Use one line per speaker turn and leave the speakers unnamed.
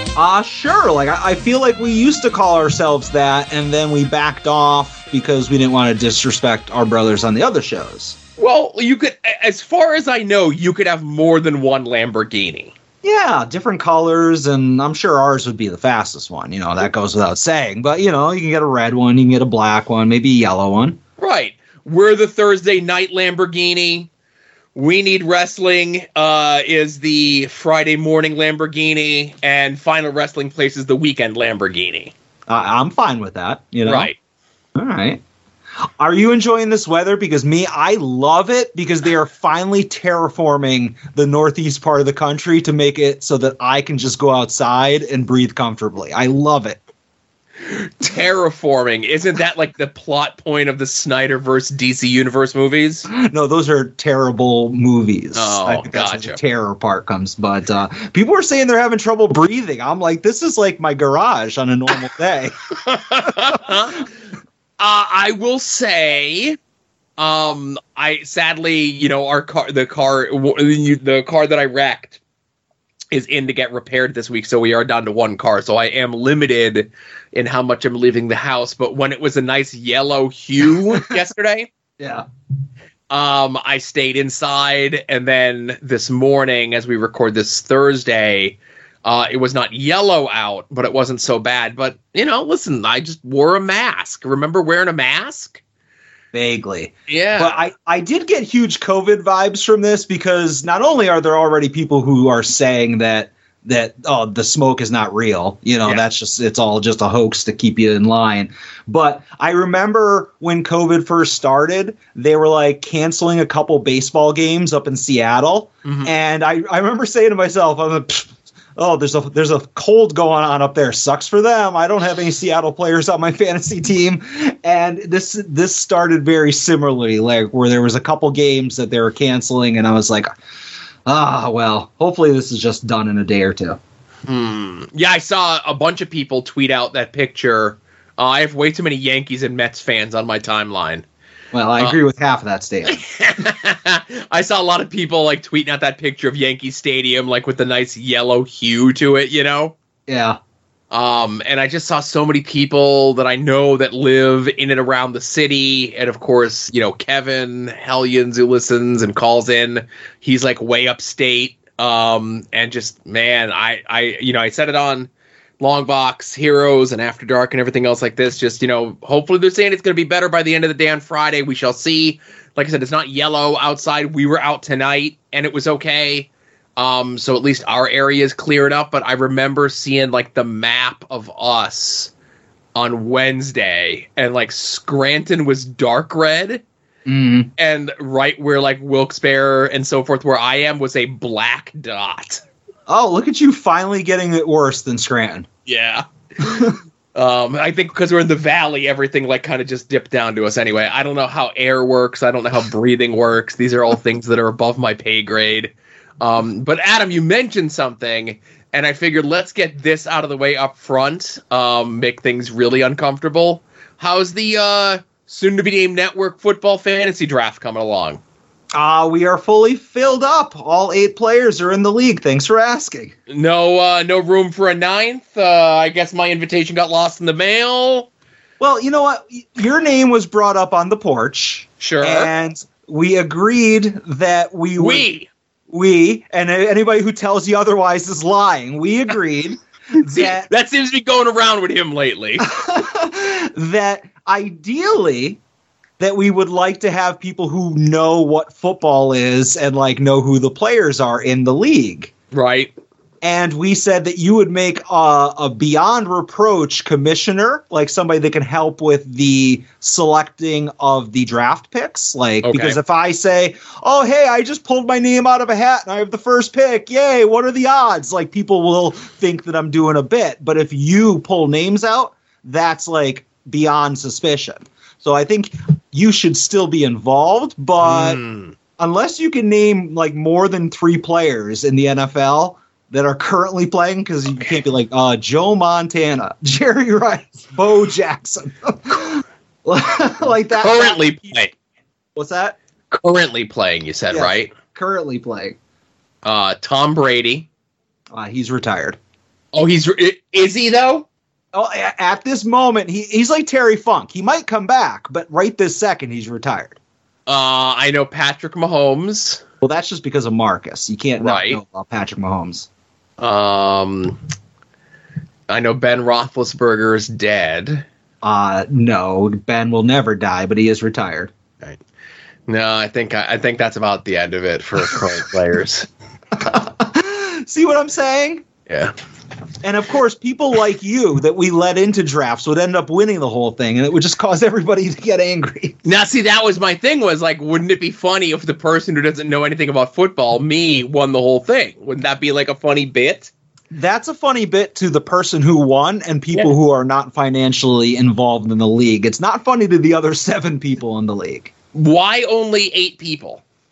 Uh, sure. Like, I, I feel like we used to call ourselves that, and then we backed off because we didn't want to disrespect our brothers on the other shows.
Well, you could, as far as I know, you could have more than one Lamborghini.
Yeah, different colors, and I'm sure ours would be the fastest one. You know, that goes without saying. But, you know, you can get a red one, you can get a black one, maybe a yellow one.
Right. We're the Thursday night Lamborghini. We Need Wrestling uh, is the Friday morning Lamborghini, and Final Wrestling Place is the weekend Lamborghini.
Uh, I'm fine with that. You know,
Right.
All right. Are you enjoying this weather? Because me, I love it because they are finally terraforming the northeast part of the country to make it so that I can just go outside and breathe comfortably. I love it.
Terraforming. Isn't that like the plot point of the Snyderverse DC Universe movies?
No, those are terrible movies.
Oh,
I think that's where
gotcha.
the terror part comes. But uh, people are saying they're having trouble breathing. I'm like, this is like my garage on a normal day.
uh, I will say, um, I sadly, you know, our car, the car, the car that I wrecked is in to get repaired this week, so we are down to one car. So I am limited in how much I'm leaving the house. But when it was a nice yellow hue yesterday,
yeah.
um, I stayed inside, and then this morning, as we record this Thursday, uh, it was not yellow out, but it wasn't so bad. But you know, listen, I just wore a mask. Remember wearing a mask?
Vaguely.
Yeah,
But I, I did get huge COVID vibes from this because not only are there already people who are saying that that oh the smoke is not real, you know,
Yeah.
that's just it's all just a hoax to keep you in line. But I remember when COVID first started, they were like canceling a couple baseball games up in Seattle.
Mhm.
And I, I remember saying to myself, I'm like, "Pfft, Oh, there's a there's a cold going on up there. Sucks for them. I don't have any Seattle players on my fantasy team, and this this started very similarly, like where there was a couple games that they were canceling, and I was like, ah, well, hopefully this is just done in a day or two.
Hmm. yeah. I saw a bunch of people tweet out that picture. Uh, I have way too many Yankees and Mets fans on my timeline.
Well, I
Uh,
agree with half of that statement.
I saw a lot of people like tweeting out that picture of Yankee Stadium, like with the nice yellow hue to it. You know.
Yeah,
Um, and I just saw so many people that I know that live in and around the city. And of course, you know, Kevin Hellions who listens and calls in. He's like way upstate. Um, and just man, I, I, you know, I said it on Long Box, Heroes, and After Dark, and everything else like this. Just you know, hopefully they're saying it's going to be better by the end of the day on Friday. We shall see. Like I said, it's not yellow outside. We were out tonight, and it was okay. Um, so at least our area is cleared up. But I remember seeing like the map of us on Wednesday, and like Scranton was dark red,
mm.
and right where like Wilkes-Barre and so forth, where I am, was a black dot.
Oh, look at you finally getting it worse than Scranton.
Yeah. um, I think because we're in the valley, everything like kind of just dipped down to us anyway. I don't know how air works. I don't know how breathing works. These are all things that are above my pay grade. Um, but Adam, you mentioned something, and I figured let's get this out of the way up front. Um, make things really uncomfortable. How's the uh, soon-to-be named network football fantasy draft coming along?
Ah, we are fully filled up. All eight players are in the league. Thanks for asking.
No, uh, no room for a ninth. Uh, I guess my invitation got lost in the mail.
Well, you know what? Your name was brought up on the porch.
Sure.
and we agreed that we would-
we.
we and anybody who tells you otherwise is lying. We agreed that
that seems to be going around with him lately.
that ideally that we would like to have people who know what football is and like know who the players are in the league.
right.
And we said that you would make a, a beyond reproach commissioner, like somebody that can help with the selecting of the draft picks. Like,
Okay.
because if I say, oh, hey, I just pulled my name out of a hat and I have the first pick, yay, what are the odds? Like, people will think that I'm doing a bit. But if you pull names out, that's like beyond suspicion. So I think you should still be involved, but
Mm.
unless you can name like more than three players in the NFL that are currently playing, because you can't be like uh, Joe Montana, Jerry Rice, Bo Jackson. like that.
Currently playing.
What's that?
Currently playing, you said,
Yes.
right?
Currently playing.
Uh, Tom Brady.
Uh, he's retired.
Oh, he's i- is he though?
Oh, at this moment, he, he's like Terry Funk. He might come back, but right this second, he's retired.
Uh, I know Patrick Mahomes.
Well, that's just because of Marcus. You can't not
Right.
know about Patrick Mahomes.
Um, I know Ben Roethlisberger is dead.
Uh, no, Ben will never die, but he is retired. Right.
No, I think I, I think that's about the end of it for current players.
See what I'm saying?
Yeah.
And of course, people like you that we let into drafts would end up winning the whole thing, and it would just cause everybody to get angry.
Now, see, that was my thing. Was like, wouldn't it be funny if the person who doesn't know anything about football, me, won the whole thing? Wouldn't that be like a funny bit?
That's a funny bit to the person who won and people
Yeah.
who are not financially involved in the league. It's not funny to the other seven people in the league.
Why only eight people?